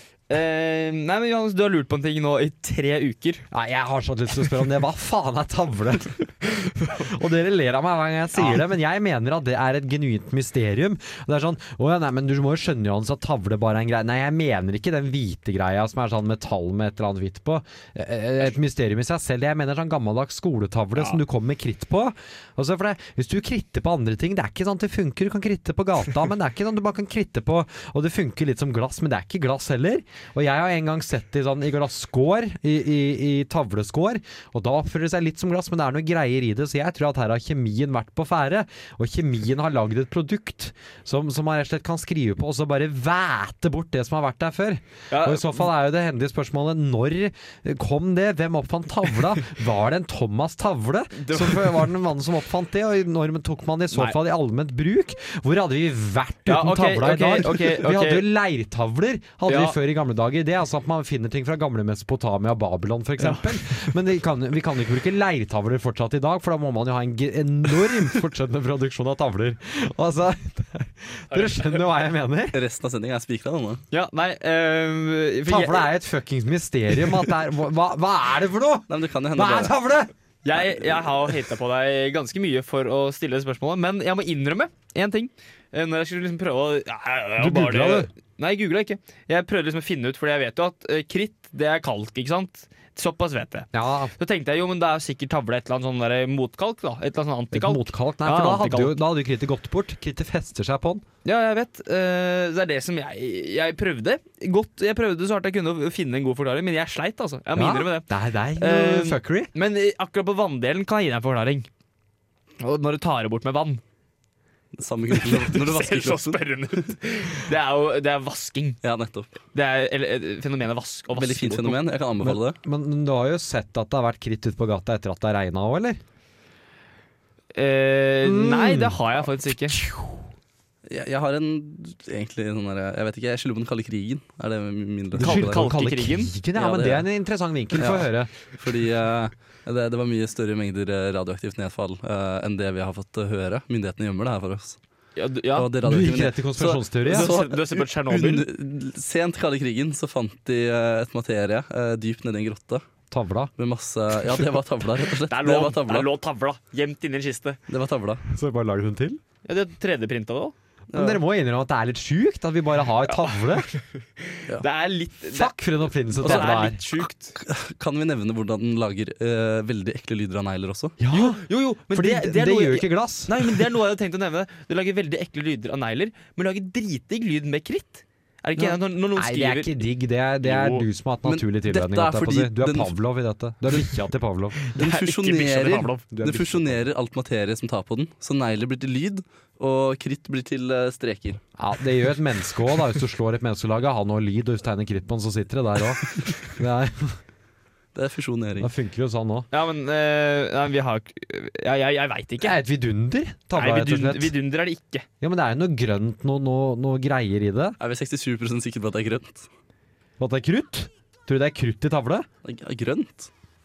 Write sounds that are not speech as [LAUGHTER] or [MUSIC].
Eh, nei, men Johannes, du har lurt på en ting nå i tre uker. Nei, jeg har så lyst til å spørre om det. Hva faen er tavle? og dere ler av meg hver gang jeg sier det, men jeg mener at det er et genuint mysterium. Det er sånn Å ja, nei, men du må jo skjønne, Johannes, at tavle bare er en greie. Nei, jeg mener ikke den hvite greia som er sånn metall med et eller annet hvitt på. Eh, Et mysterium i seg selv. Jeg mener sånn gammeldags skoletavle som du kommer med kritt på. Og så for det, Hvis du kritter på andre ting, det er ikke sånn at det funker. Du kan kritte på gata, men det er ikke sånn du bare kan kritte på Og det funker litt som glass, men det er ikke glass heller. Og jeg har en gang sett det i sånn, i glasskår, i, i, i tavleskår, og da oppfører det seg litt som glass, men det er noe greier i det, så jeg tror at her har kjemien vært på ferde. Og kjemien har lagd et produkt som, som man rett og slett kan skrive på, og så bare væte bort det som har vært der før. Ja, Og i så fall er jo det hendige spørsmålet når kom det? Hvem oppfant tavla? Var det en Thomas [LAUGHS] Tavle? Som var den mannen som oppfant det? Og når tok man det i så Nei. fall i allment bruk? Hvor hadde vi vært uten Ja, ok, tavla i ok, dag? ok, ok. Vi hadde jo leirtavler hadde Ja. vi før i gamle dager. Det er altså at man finner ting fra gamle Mesopotamia og Babylon f.eks. eksempel Men det kan, vi kan ikke bruke leirtavler fortsatt i dag, for da må man jo ha en ge- enormt fortsettende produksjon av tavler. Altså, [LAUGHS] dere skjønner hva jeg mener? Resten av sendinga er spikra. denne. ja nei eh, for Tavle er et fuckings mysterium. At det er, hva, hva er det for noe?! Nei, men det kan jo hende Hva er bare tavle?! Jeg, jeg har hata på deg ganske mye for å stille det spørsmålet, men jeg må innrømme én ting. Eh, Når jeg skulle liksom prøve å ja, ja, ja, Du bare googlet det- Nei, jeg googla ikke. Jeg prøvde liksom å finne ut, for jeg vet jo at eh, kritt, det er kalk, ikke sant? Såpass vet jeg. Ja, Så tenkte jeg jo, men det er jo sikkert tavle et eller annet sånn der motkalk, da. Et eller annet sånn et antikalk. motkalk. Nei, Ja, for da hadde, antikalk. jo, da hadde jo krittet gått bort. Krittet fester seg på den. Ja, jeg vet. Eh, det er det som jeg, jeg prøvde. Godt, jeg prøvde så hardt jeg kunne å finne en god forklaring, men jeg sleit, altså. Jeg må Ja. innrømme det. Nei, nei, noe Eh, fuckery. Men eh, akkurat på vanndelen kan jeg gi deg en forklaring. Og Når du tar det bort med vann. det samme kroppen når [LAUGHS] du vasker kroppen. spørrende ut. Det er jo det er vasking. Ja, nettopp. Det er eller, eh, fenomenet vask. Å vaske Veldig fint bort noe. fenomen. Jeg kan Men, anbefale det. men du har jo sett at det har vært kritt ute på gata etter at det har regna òg, eller? Eh, Nei, Mm. det har jeg faktisk ikke. Jeg, jeg har en egentlig sånn der, Jeg vet ikke, jeg skylder på den kalde krigen. Er det min løsning? Kald- på det? kald- Kalle krigen? Ja, Ja, men det- det er en interessant vinkel. Få Ja. høre. Fordi eh, det, det var mye større mengder eh, radioaktivt nedfall eh, enn det vi har fått eh, høre. Myndighetene gjemmer det her for oss. Ja, du, ja. Og det Du radioaktive gikk rett i ned- så- konspirasjonsteori. Ja. Du har- du har sett på Tsjernobyl? under- Sent kalde krigen så fant de eh, et materie eh, dypt nedi en grotte Tavla. med masse Ja, det var tavla, rett og [LAUGHS] slett. Det er var lov. Det tavla. er lov tavla. Gjemt inni en kiste. Det var tavla. Så bare lar du den til? Ja, De har 3D-printa det òg. Men dere må innrømme at det er litt sjukt at vi bare har tavle. Det er litt det, Fuck for en oppfinnelse og så er tavla det er. litt sjukt. [LAUGHS] Kan vi nevne hvordan den lager eh, veldig ekle lyder av negler også? Ja, Jo, jo, men fordi det, det, det er noe gjør jo jeg- ikke glass. Nei, men det er noe jeg hadde tenkt å nevne. Du lager veldig ekle lyder av negler, men lager dritdigg lyd med kritt. Er det ikke Ja. enig at når, når noen Nei, det er skriver ikke digg. Det er, det er Jo. du som har hatt Men naturlig dette tilvenning. holdt er jeg på å fordi si. Du er den- Pavlov i dette. [LAUGHS] Du er bikkja til Pavlov. Den [LAUGHS] Det er ikke bikkja til fusjonerer, Du Pavlov. er den bikkja. fusjonerer alt materie som tar på den. Så negler blir til lyd, og kritt blir til eh, streker. Ja, det gjør et menneske òg, da. Hvis du slår et menneske og lager han og lyd, og hvis du tegner kritt på han, så sitter det der [LAUGHS] òg. Det, er- Det er fusjonering. det funker jo sånn òg. Ja, men eh, nei, vi har ikke- ja, Jeg, jeg veit Det ikke. er et vidunder, Nei, tavla, rett og vidunder, slett. vidunder er det ikke. Ja, men det er jo noe grønt, noe, noe, noe greier i det. Er vi 67 sikre på at det er grønt? Og at det er krutt. Tror du det er krutt i tavle? Det er grønt?